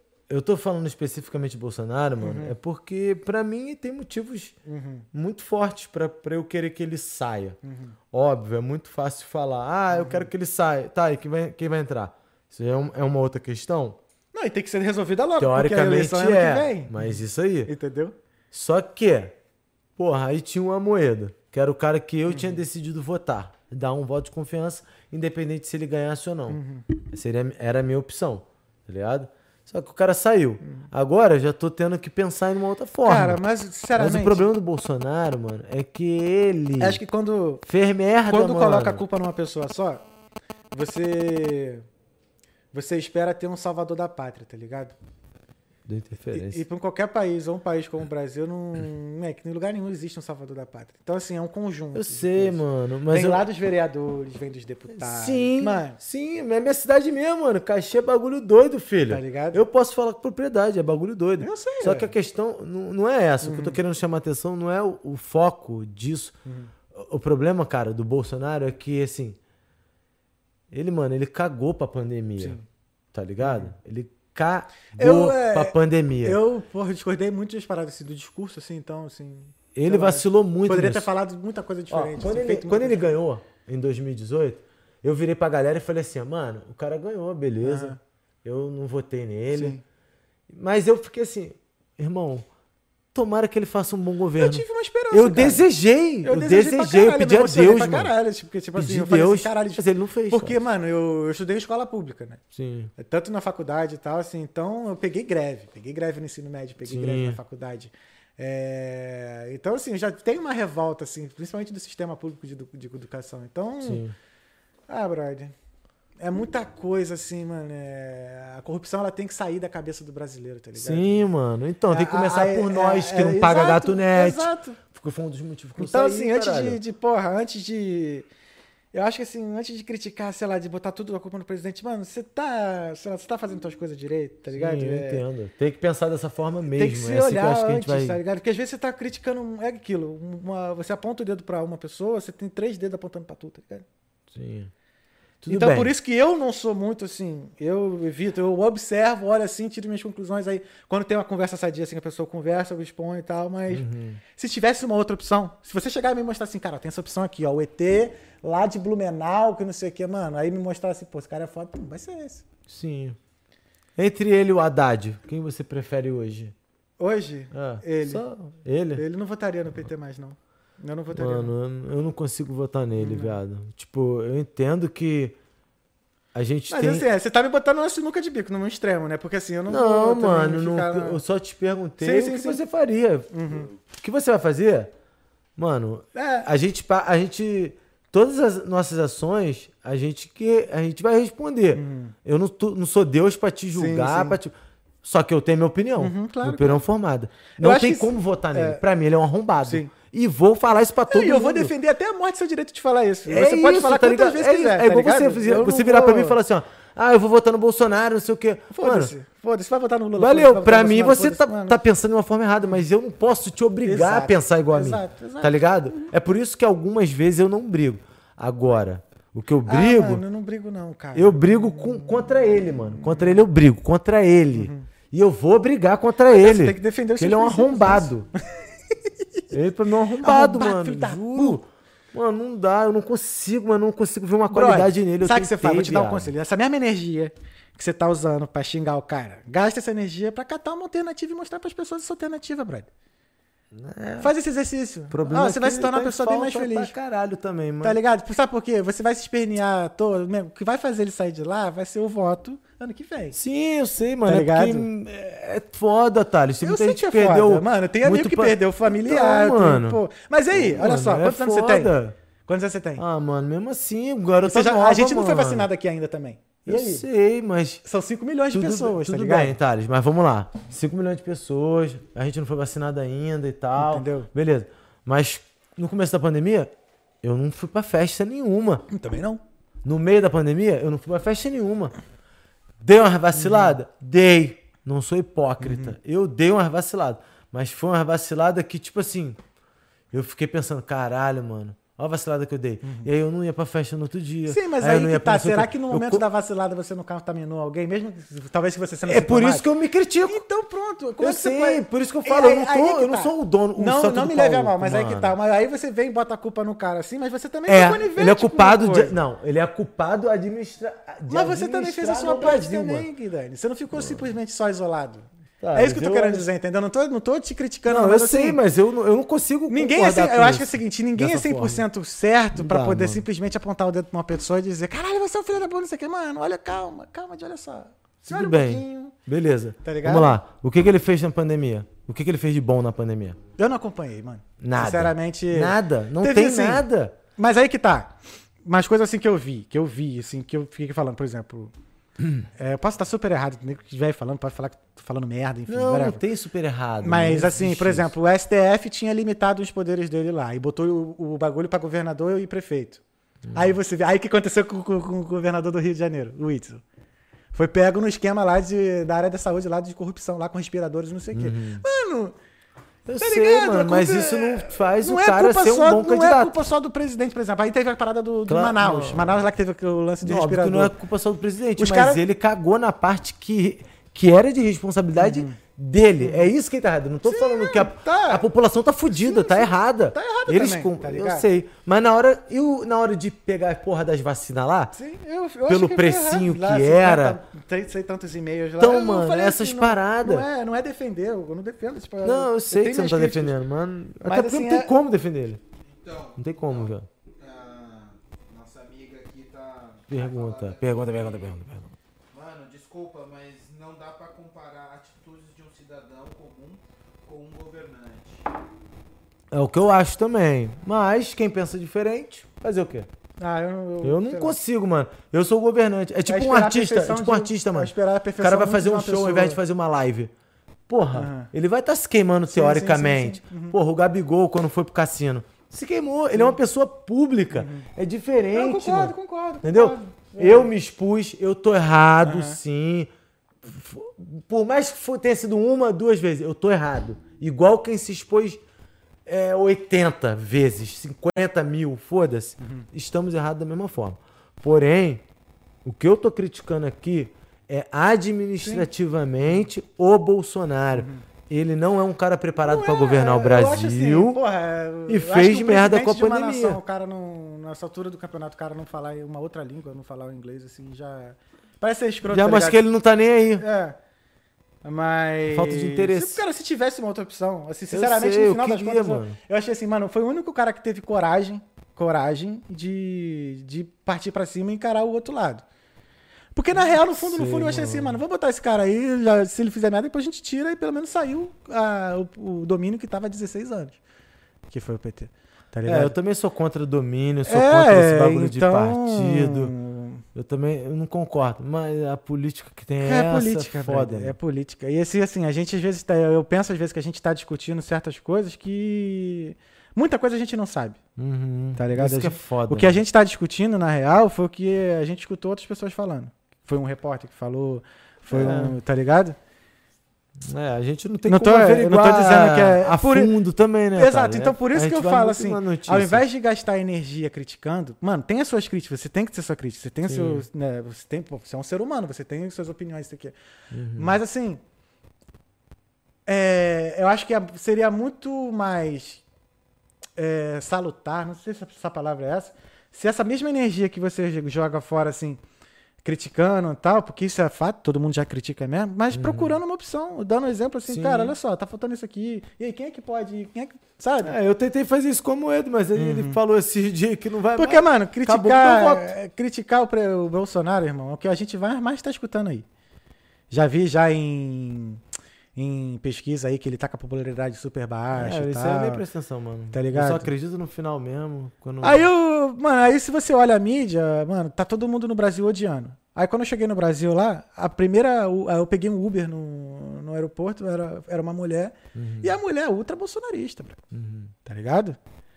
Eu tô falando especificamente de Bolsonaro, mano, Uhum. é porque pra mim tem motivos muito fortes pra pra eu querer que ele saia. Uhum. Óbvio, é muito fácil falar, ah, eu quero que ele saia. Tá, e quem vai, quem vai entrar? Isso é, um- é uma outra questão? Não, e tem que ser resolvida logo, Teoricamente porque a eleição é, ano que é, vem. mas isso aí. Entendeu? Só que, porra, aí tinha uma moeda, que era o cara que eu Uhum. tinha decidido votar. Dar um voto de confiança, independente se ele ganhasse ou não. Uhum. Seria, era a minha opção, tá ligado? Só que o cara saiu. Uhum. Agora eu já tô tendo que pensar em uma outra forma. Cara, mas mas sinceramente, o problema do Bolsonaro, mano, é que ele acho que quando fez merda, quando mano. coloca a culpa numa pessoa só, você você espera ter um salvador da pátria, tá ligado? Deu interferência. E, e para qualquer país, ou um país como o Brasil, não, não é que em lugar nenhum existe um salvador da pátria. Então assim, é um conjunto. Eu sei, mano. mano, mas vem eu... lá dos vereadores, vem dos deputados. Sim, Mano, sim, é minha cidade mesmo, mano. Cachê é bagulho doido, filho. Tá ligado? Eu posso falar com propriedade, é bagulho doido. Eu sei, é. Uhum. Só ué. que a questão não, não é essa. O que eu tô querendo chamar atenção não é o, o foco disso. Uhum. O, o problema, cara, do Bolsonaro é que, assim. Ele, mano, ele cagou pra pandemia. Tá ligado? Ele cagou Uhum. Eu, é, pra pandemia. eu porra, discordei muito das paradas assim, do discurso, assim, então, assim. ele vacilou muito Poderia nisso. ter falado muita coisa Ó, diferente. quando assim, ele, feito muita quando ele coisa. ganhou em 2018, eu virei pra galera e falei assim, mano, o cara ganhou, beleza. Eu não votei nele. Sim. Mas eu fiquei assim, irmão, tomara que ele faça um bom governo. Eu tive uma esperança. Eu cara. desejei, eu, desejei, pra eu caralho, pedi eu a emocionei Deus, pra mano. Caralho, tipo, porque, tipo, Pedi assim, eu falei assim, Deus, caralho, mas ele não fez. Porque, cara. mano, eu, eu estudei em escola pública, né? Sim. Tanto na faculdade e tal, assim, então eu peguei greve. Peguei greve no ensino médio, peguei Sim. greve na faculdade. É, então, assim, eu já tem uma revolta, assim, principalmente do sistema público de, edu- de educação. Então, Sim. ah, brother. É muita coisa, assim, mano. é, A corrupção ela tem que sair da cabeça do brasileiro, tá ligado? Sim, mano. Então, tem que começar Ah, ah, por é, nós, é, que é, não paga exato, gato net. Exato. Porque foi um dos motivos que eu Então, saí, assim, antes caralho. de, de, porra, antes de. Eu acho que assim, antes de criticar, sei lá, de botar tudo a culpa no presidente, mano, você tá. Sei lá, você tá fazendo suas coisas direito, tá ligado? Sim, eu É, entendo. Tem que pensar dessa forma mesmo. Tem que se é assim que eu olhar acho que a gente antes, vai... tá ligado? Porque às vezes você tá criticando. É aquilo. uma- você aponta o dedo pra uma pessoa, você tem três dedos apontando pra tu, tá ligado? Sim. Tudo então, bem. por isso que eu não sou muito assim. Eu evito, eu observo, olho assim, tiro minhas conclusões. Aí, quando tem uma conversa sadia, assim, a pessoa conversa, eu respondo e tal. Mas Uhum. se tivesse uma outra opção, se você chegar e me mostrar assim, cara, ó, tem essa opção aqui, ó, o ET lá de Blumenau, que não sei o que, mano. Aí me mostrar assim, pô, esse cara é foda, pum, vai ser esse. Sim. Entre ele e o Haddad, quem você prefere hoje? Hoje, Ah, Ele. só ele? É. ele tá não votaria no PT mais, não. Eu não votaria. não. Mano, eu n- eu não consigo votar nele, viado. Tipo, eu entendo que a gente Mas tem... assim, é, você tá me botando numa sinuca de bico, num extremo, né? Porque assim, eu não, não, vou também mano, não- ficar na- eu só te perguntei Sim, o sim, que sim. Uhum. você faria. O que você vai fazer? Mano, É, a gente pa- a gente todas as nossas ações a gente que a gente vai responder eu não, tô- não sou Deus pra te julgar Uhum. sim. pra te- só que eu tenho minha opinião Uhum, claro, minha opinião formada Eu não acho tem que como votar é. nele Pra mim ele é um arrombado Sim. É, e vou falar isso pra todo e mundo eu vou defender até a morte seu direito de falar isso. é você isso, pode falar tá quantas ligado? vezes é, isso. quiser. É tá igual ligado? você, Eu você não virar pra vou- mim e falar assim ó ah eu vou votar no Bolsonaro não sei o quê Foda-se, Mano, foda-se, vai votar no Lula. foda-se, Valeu, vai pra votar no mim Bolsonaro, você tá, foda-se, tá mano. pensando de uma forma errada, mas eu não posso te obrigar Exato, a pensar igual a mim. exato, exato. Tá ligado? É por isso que algumas vezes eu não brigo. Agora, o que eu Ah, brigo, mano, eu não brigo, não, cara. eu brigo com- contra ele, mano. Contra ele eu brigo, contra ele. E eu vou brigar contra ele. tem que defender os porque seus ele é um princípios, arrombado. ele pra mim é um arrombado, Arrombado, mano. filho da Juro. Mano, não dá, eu não consigo, mano. Não consigo ver uma Brother, qualidade nele. Eu Sabe o que você tentei, faz? Vou te dar um viado. conselho. Essa mesma energia que você tá usando pra xingar o cara, gasta essa energia pra catar uma alternativa e mostrar pras pessoas essa alternativa, brother. Faz esse exercício. É. O problema Ah, é você que vai se ele tornar tá uma em pessoa bem mais falta feliz. Pra caralho também, mano. Tá ligado? Sabe por quê? Você vai se espernear todo. O que vai fazer ele sair de lá vai ser o voto ano que vem. Sim, eu sei, mano. Tá É porque ligado? É, é foda, Thales. Tem Eu muita sei gente que é perdeu. foda. Mano, tem amigo muito que pa- perdeu familiar. Então, tem- mano. pô. Mas aí, olha Mano, só, é quantos anos você tem? foda. Quantos anos você tem? Ah, mano, mesmo assim, o garoto Você já- nova, a gente não foi mano. vacinado aqui ainda também. E Eu aí? sei, mas. São 5 milhões de Tudo, pessoas, tudo tá ligado? bem, Thales, mas vamos lá. 5 milhões de pessoas, a gente não foi vacinado ainda e tal. Entendeu? Beleza. Mas no começo da pandemia, eu não fui pra festa nenhuma. Também não. No meio da pandemia, eu não fui pra festa nenhuma. Dei uma vacilada? Uhum. Dei. Não sou hipócrita. Eu dei uma vacilada. Mas foi uma vacilada que, tipo assim, eu fiquei pensando, caralho, mano, Olha a vacilada que eu dei. E aí eu não ia pra festa no outro dia. Uhum. Sim, mas eu aí, não que ia pra tá. não sei o Será quê. que no Eu É momento co- da vacilada você não contaminou alguém? Mesmo que- talvez que você sendo É por isso que eu me critico. Então pronto. Como eu é que você sei, pode- por isso que eu É, falo, eu, aí- não, aí tô- é que eu não tá. sou o dono. O Não, santo não do me leve a pau, mal, mas aí que mano. tá. Mas aí você vem e bota a culpa no cara assim, mas você também foi É, conivente ele é com uma culpado de. coisa. Não, ele é culpado administra, de tipo, Mas você também fez a administrar sua no parte Brasil, mano. também, Guilherme. Você não ficou simplesmente só isolado. Tá, é isso que eu mas tô eu- querendo dizer, entendeu? Não tô, não tô te criticando. Não, eu mas sei, assim, mas eu, não- eu não consigo. Ninguém é concordar cem- com eu acho que é o isso, seguinte, ninguém é dessa 100% certo pra dá, poder mano. simplesmente apontar o dedo pra uma pessoa e dizer, caralho, você é um filho da puta, não sei o que, mano, olha, calma, calma, de olha só. Você forma. olha Tudo um bem. pouquinho. Beleza. Tá ligado? Vamos lá. O que, que ele fez na pandemia? O que, que ele fez de bom na pandemia? Eu não acompanhei, mano. Nada. Sinceramente. Nada. Não Teve, tem assim, nada. Mas aí que tá. Mas coisas assim que eu vi, que eu vi, assim, que eu fiquei falando, por exemplo. Hum. é, eu posso estar super errado, nem que estiver falando, pode falar que tô falando merda, enfim, Não, não whatever. tem super errado. Mas não assim, existe por exemplo, o STF tinha limitado os poderes dele lá e botou o, o bagulho pra governador e prefeito. Hum. Aí você vê. Aí o que aconteceu com, com- com o governador do Rio de Janeiro, o Whitson? Foi pego no esquema lá de, da área da saúde, lá de corrupção, lá com respiradores, não sei o quê. Uhum. Mano, isso. Eu tá sei, ligado? A mano, mas culpa isso é- não faz não o é cara culpa ser um só- bom não é candidato. culpa só do presidente, por exemplo. Aí teve a parada do, do Claro, Manaus. não. Manaus lá que teve o lance de Não, óbvio que respirador. não é culpa só do presidente, Os mas cara- ele cagou na parte que, que era de responsabilidade dele. É isso que tá errado. Eu Não tô falando que a, Uhum. tá. a população tá fudida, tá errada. tá errada Eles também, com- tá eu ligado? sei. Mas na hora, e o- na hora de pegar a porra das vacinas lá, Sim, eu, eu acho Pelo que foi precinho errado. Lá, assim, né, que 50, era. Sei, sei tantos e-mails lá. Então, Eu não mano, falei assim, essas não- paradas. Não, é, não é defender, eu não defendo. Tipo, não, eu sei tenho que você não minhas tá críticas. defendendo, mano. Mas, Até porque assim, não tem é- como defender ele. Então, Não tem como, velho. a nossa amiga aqui tá. tá Pergunta, falando- pergunta, pergunta, pergunta, pergunta. Mano, desculpa, mas não dá pra comparar atitudes de um cidadão comum com um governante. É o que eu acho também. Mas quem pensa diferente, fazer o quê? Ah, eu, eu, Eu não sei lá. consigo, mano. Eu sou o governante. É tipo um esperar a artista. É perfeição tipo um de- artista, é mano. esperar a o cara perfeição vai de fazer um uma show ao pessoa. invés de fazer uma live. Porra, Aham. ele vai estar se queimando teoricamente. sim, Uhum. sim, sim. Porra, o Gabigol, quando foi pro cassino, se queimou. Ele é uma pessoa pública. É diferente. Uhum. Não, mano. concordo, concordo. Entendeu? concordo. Eu me expus, eu tô errado, sim. F- Por mais que for- tenha sido uma, duas vezes, eu tô errado. Igual quem se expôs é, 80 vezes, 50 mil, foda-se. Uhum. Estamos errados da mesma forma. Porém, o que eu tô criticando aqui é administrativamente o Bolsonaro. Ele não é um cara preparado Uhum. Não pra é, governar o eu acho assim, Brasil. porra, eu e acho que fez o merda com a presidente de uma pandemia. nação, o cara não, nessa altura do campeonato, o cara não falar uma outra língua, não falar o inglês, assim, já. Parece ser escroto. Já, tá mas ligado? que ele não tá nem aí. É. Mas. Falta de interesse. Se, cara, se tivesse uma outra opção, assim, sinceramente, sei, eu no final das queria, contas, eu- mano. eu achei assim, mano, foi o único cara que teve coragem, coragem de, de partir pra cima e encarar o outro lado. Porque na real, no fundo, no sei, fundo, eu achei assim, mano. mano, vamos botar esse cara aí, já- se ele fizer merda, depois a gente tira e pelo menos saiu ah, o, o domínio que tava há 16 anos. Que foi o PT. Tá ligado? É, eu também sou contra o domínio, sou contra esse então, bagulho de partido. Eu também eu não concordo, mas a política que tem é, É essa política, foda. né? foda. É política. E assim, assim, a gente às vezes tá, eu penso às vezes que a gente tá discutindo certas coisas que muita coisa a gente não sabe, Uhum. tá ligado? Isso A que é gente- foda. O que a gente tá discutindo na real foi o que a gente escutou outras pessoas falando. Foi um repórter que falou, foi É. um, tá ligado? É, a gente não tem Não como tô- eu não tô averiguar dizendo que é- a por- fundo também, né? Exato, cara? então por isso A que gente eu vai falo muito assim, na notícia. ao invés de gastar energia criticando, mano, tem as suas críticas, você tem que ter sua crítica, você tem o seu, né, você tem, pô, você é um ser humano, você tem suas opiniões, isso aqui. Uhum. Mas assim, é, eu acho que a- seria muito mais é, salutar, não sei se essa palavra é essa, se essa mesma energia que você joga fora assim, criticando e tal, porque isso é fato, todo mundo já critica mesmo, mas procurando uma opção, dando um exemplo assim, Uhum. Sim. cara, olha só, tá faltando isso aqui, e aí quem é que pode, quem é que, sabe? Uhum. É, eu tentei fazer isso como ele, mas ele, ele falou esses dias que não vai Porque, mais. mano, Acabou com o meu criticar, voto. é, criticar o, pre- o Bolsonaro, irmão, é o que a gente vai mais tá escutando aí. Já vi já em, em pesquisa aí que ele tá com a popularidade super baixa É, e isso aí eu nem tal. presta atenção, mano. Tá ligado? Eu só acredito no final mesmo. Quando... Aí o. Mano, aí se você olha a mídia, mano, tá todo mundo no Brasil odiando. Aí quando eu cheguei no Brasil lá, a primeira. o- Eu peguei um Uber no, no aeroporto, era, era uma mulher. Uhum. E a mulher é ultra bolsonarista, bro. Tá ligado?